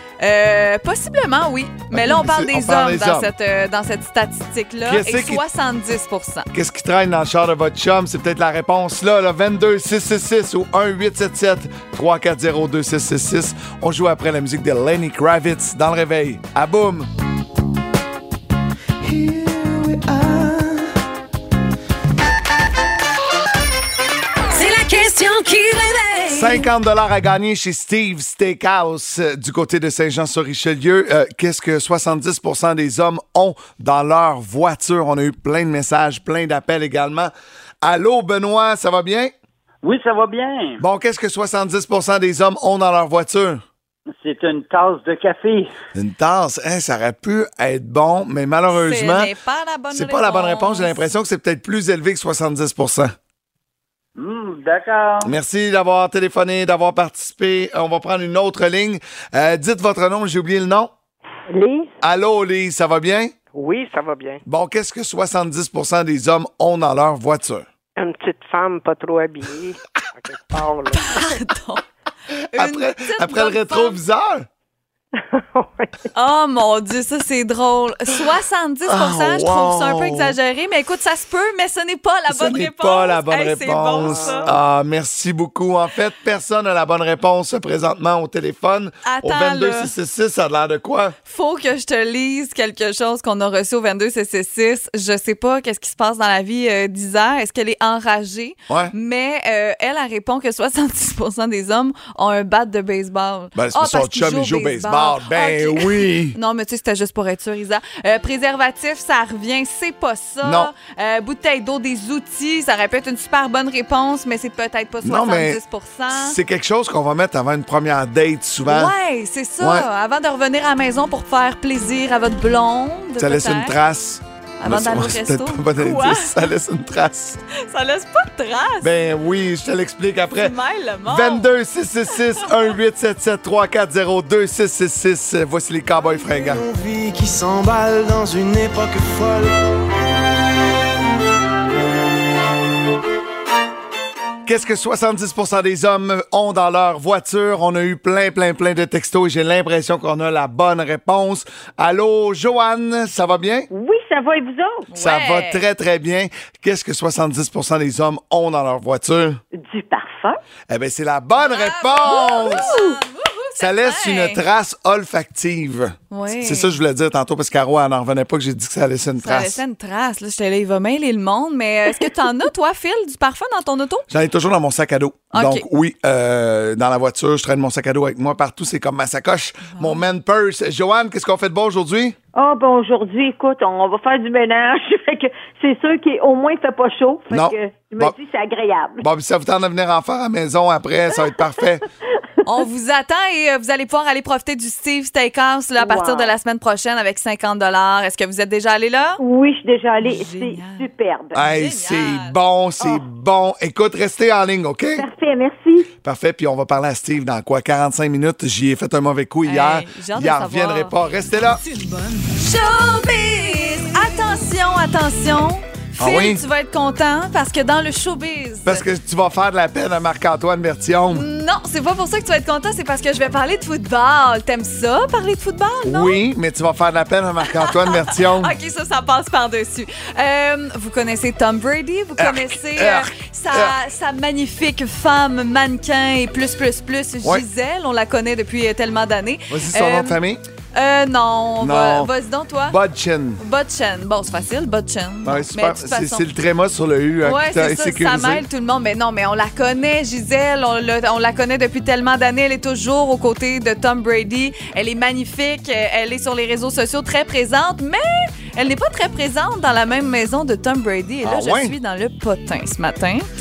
Euh, possiblement, oui. Mais Ok, là, on mais parle c'est- des on parle hommes des dans, hommes. Cette, euh, dans cette statistique-là. Qu'est-ce Et qui- 70 Qu'est-ce qui traîne dans le char de votre chum? C'est peut-être la réponse là, le 22 666 ou 1 877 340 2666. On joue après la musique de Lenny Kravitz dans le réveil. À boum! C'est la question qui réveille. 50 à gagner chez Steve Steakhouse euh, du côté de Saint-Jean-sur-Richelieu. Euh, Qu'est-ce que 70 des hommes ont dans leur voiture? On a eu plein de messages, plein d'appels également. Allô, Benoît, ça va bien? Oui, ça va bien. Bon, qu'est-ce que 70 des hommes ont dans leur voiture? C'est une tasse de café. Une tasse, hein, ça aurait pu être bon, mais malheureusement, Ce n'est pas la bonne c'est pas la bonne réponse. J'ai réponse. l'impression que c'est peut-être plus élevé que 70 Hmm, D'accord. Merci d'avoir téléphoné, d'avoir participé. On va prendre une autre ligne. Euh, dites votre nom, j'ai oublié le nom. Lise. Allô, Lise, ça va bien? Oui, ça va bien. Bon, qu'est-ce que 70 des hommes ont dans leur voiture? Une petite femme pas trop habillée. à quelque part, là. Après, après le rétroviseur? Oh mon Dieu, ça c'est drôle. 70 Ah, je trouve ça un peu wow. exagéré, mais écoute, ça se peut, mais ce n'est pas la Ce bonne n'est réponse. pas la bonne Hey, c'est bon, réponse. ça. ah, merci beaucoup. En fait, personne n'a la bonne réponse présentement au téléphone. au Attends, 22666, ça a l'air de quoi? Faut que je te lise quelque chose qu'on a reçu au 22 CC6. Je sais pas qu'est-ce qui se passe dans la vie euh, d'Isa. Est-ce qu'elle est enragée? Ouais. Mais euh, elle, elle répond que 70 des hommes ont un bat de baseball. Ben, c'est Ah, parce parce son qu'ils chum, il joue au baseball. Ben Ah, Ok. oui. non, mais tu sais, c'était juste pour être sûr, Isa. Euh, préservatif, ça revient. C'est pas ça. Non. Euh, bouteille d'eau, des outils, ça aurait pu être une super bonne réponse, mais c'est peut-être pas 70 Non, mais c'est quelque chose qu'on va mettre avant une première date souvent. Hein? Ouais, c'est ça. Ouais. Avant de revenir à la maison pour faire plaisir à votre blonde. Ça laisse une peut-être. trace. Avant Là, c'est- d'aller au c'est resto. peut-être pas bon Quoi? indice. Ça laisse une trace. Ça laisse pas de trace. Ben oui, je te l'explique après. Tu mêles le monde. 22 666 1877 340 2666. Voici les Cowboys fringants. Nos vies qui s'emballent dans une époque folle. Qu'est-ce que 70% des hommes ont dans leur voiture? On a eu plein, plein, plein de textos et j'ai l'impression qu'on a la bonne réponse. Allô, Joanne, ça va bien? Oui, ça va et vous autres? Ça va très, très bien. Qu'est-ce que 70% des hommes ont dans leur voiture? Du parfum. Eh bien, c'est la bonne réponse! Ça laisse une trace olfactive. Oui. C'est ça que je voulais dire tantôt parce qu'Aro, elle n'en revenait pas que j'ai dit que ça laissait une Ça trace. laissait une trace. Là, j'étais là, il va mêler le monde. Mais euh, est-ce que t'en as, toi, Phil, du parfum dans ton auto? J'en ai toujours dans mon sac à dos. Ok. Donc, oui, euh, dans la voiture, je traîne mon sac à dos avec moi partout. C'est comme ma sacoche, mon man purse. Joanne, qu'est-ce qu'on fait de beau aujourd'hui? Ah, bon, aujourd'hui, écoute, on va faire du ménage. Fait que c'est sûr qu'au moins, il fait pas chaud. Fait Non. que je me Bon. dis, c'est agréable. Bon, puis ça vous tente de venir en faire à la maison après, ça va être parfait. Ben, On vous attend et euh, vous allez pouvoir aller profiter du Steve Steakhouse là, à partir Wow. de la semaine prochaine avec 50 Est-ce que vous êtes déjà allé là? Oui, je suis déjà allée. C'est superbe. Hey, c'est bon, c'est Oh. bon. Écoute, restez en ligne, OK? Parfait, merci. Parfait, puis on va parler à Steve dans quoi? 45 minutes. J'y ai fait un mauvais coup hier. j'ai hâte Il de n'en reviendrait pas. savoir. Restez là. Showbiz! Attention, attention! Phil, Ah oui? tu vas être content parce que dans le showbiz, Parce que tu vas faire de la peine à Marc-Antoine Berthiaume. Non, c'est pas pour ça que tu vas être content, c'est parce que je vais parler de football. T'aimes ça, parler de football? Oui, mais tu vas faire de la peine à Marc-Antoine Berthiaume. OK, ça, ça passe par-dessus. Euh, vous connaissez Tom Brady, vous Arc, connaissez euh, arc, sa, arc. sa magnifique femme mannequin et plus, plus, plus, Ouais. Gisèle. On la connaît depuis euh, tellement d'années. Vas-y, son Euh, ah. nom de famille? Euh, non, on va- Non. vas-y donc, toi. Bodchin. Botchen. Bon, c'est facile, Botchen. Ouais, Mais super. de toute C'est façon- c'est le tréma sur le U hein, Ouais, qui t'a c'est ça, ça sécurisé. mêle tout le monde. Mais non, mais on la connaît, Gisèle. On, le- on la connaît depuis tellement d'années. Elle est toujours aux côtés de Tom Brady. Elle est magnifique. euh, Elle est sur les réseaux sociaux très présente, mais elle n'est pas très présente dans la même maison de Tom Brady. Et là, Ah je ouais? suis dans le potin ce matin.